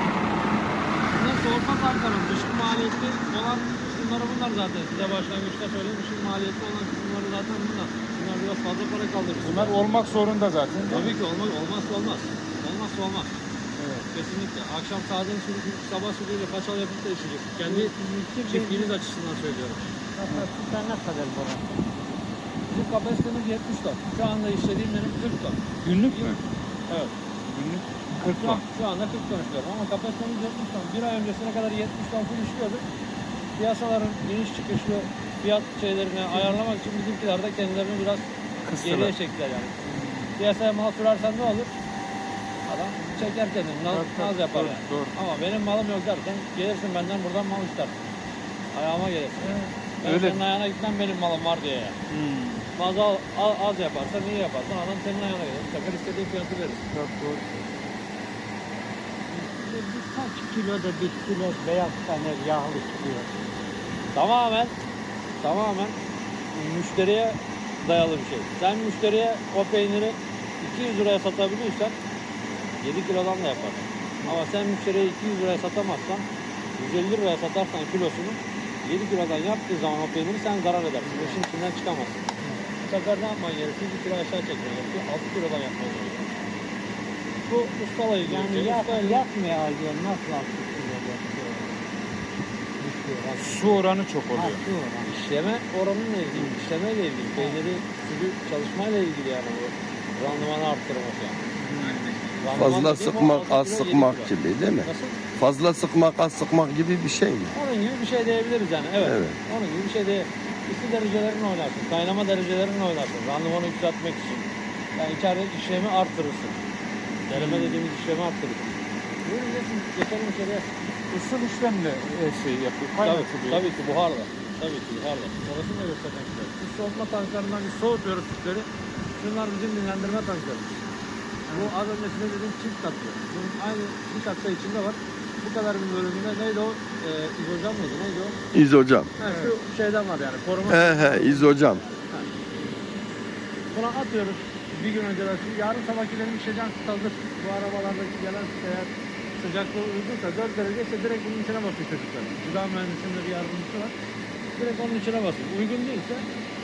Bunlar soğutma tankların düşük maliyetli olan kısımları bunlar zaten. Size başlangıçta söyleyeyim düşük maliyetli olan kısımları zaten bunlar. Bunlar biraz fazla para kaldırır. Bunlar olmak zorunda zaten. Tabii ki olmaz, olmazsa olmaz. Olmazsa olmaz. Evet. Kesinlikle. Akşam sağdan sürüp sabah sürüyle paçal yapıp da içecek. Kendi çiftliğiniz açısından söylüyorum. Kapasite ne kadar burası? Bizim kapasitemiz 70 ton. Şu anda işlediğim benim 40 ton. Günlük mü? Evet. Günlük 40 Şu, ton. an, şu anda 40 ton işliyorum ama kapasitemiz 70 ton. Bir ay öncesine kadar 70 ton full işliyorduk. Piyasaların iniş çıkışlı fiyat şeylerini ayarlamak için bizimkiler de kendilerini biraz Kıstılar. geriye çektiler yani. Piyasaya mal sürersen ne olur? Adam çeker kendini, naz, naz yapar doğru, yani. doğru. Ama benim malım yok dersen gelirsin benden buradan mal istersin. Ayağıma gelirsin. Ben Öyle. senin ayağına gitmem benim malım var diye yani. Hmm. Fazla al- az, az yaparsan iyi yaparsan adam senin ayağına gelir. Sefer istediği fiyatı verir. Çok doğru. Biz kaç kiloda bir kilo beyaz peynir yağlı çıkıyor? Tamamen tamamen müşteriye dayalı bir şey. Sen müşteriye o peyniri 200 liraya satabiliyorsan 7 kilodan da yaparsın. Ama sen müşteriye 200 liraya satamazsan 150 liraya satarsan kilosunu 7 kilodan yaptığı zaman o peyniri sen zarar edersin. İşin içinden çıkamazsın. Sefer ne yapman gerekiyor? 1 kilo aşağı çekmen gerekiyor. 6 kilodan yapman gerekiyor. Bu ustala ilgili. Yani bir şey. yap, yapmıyor alıyor. Nasıl altı kilo yapıyor? Düşüyor. Su oranı çok Ha, oluyor. şu oran. İşleme oranıyla ilgili, işlemeyle ilgili, peyniri sürü çalışmayla ilgili yani bu randımanı arttırmak yani. Randıman Fazla dediğim o sıkmak, altı az kilo, yedi sıkmak kilo. gibi değil mi? Nasıl? Fazla sıkmak, az sıkmak gibi bir şey mi? Onun gibi bir şey diyebiliriz yani. Evet. Evet. Onun gibi bir şey diye ısı derecelerini oynarsın, kaynama derecelerini oynarsın. Randımanı yükseltmek için. Yani içeride işlemi arttırırsın. Deleme dediğimiz işlemi arttırırsın. Buyurun geçin, geçelim içeriye. Isıl işlemle e, şey yapıyor. Tabii, Kaynatılıyor. tabii ki buharla. Tabii ki buharla. Orasını da göstermek istedim. Biz soğutma tanklarından biz soğutuyoruz sütleri. Şunlar bizim dinlendirme tanklarımız. Bu az önce size dediğim çift katlı. Bunun aynı bir katta içinde var. Bu kadar bir bölümünde neydi o? Ee, izocam mıydı? Neydi o? İzocam. Ha, Şu şeyden var yani koruma. He he izocam. Buna atıyoruz. Bir gün önceden. Yarın sabahkilerin içeceğim hazır. Bu arabalardaki gelen eğer sıcaklığı uygunsa 4 derece ise direkt bunun içine basıyor çocuklar. Gıda mühendisinin de bir yardımcısı var. Direkt onun içine basıyor. Uygun değilse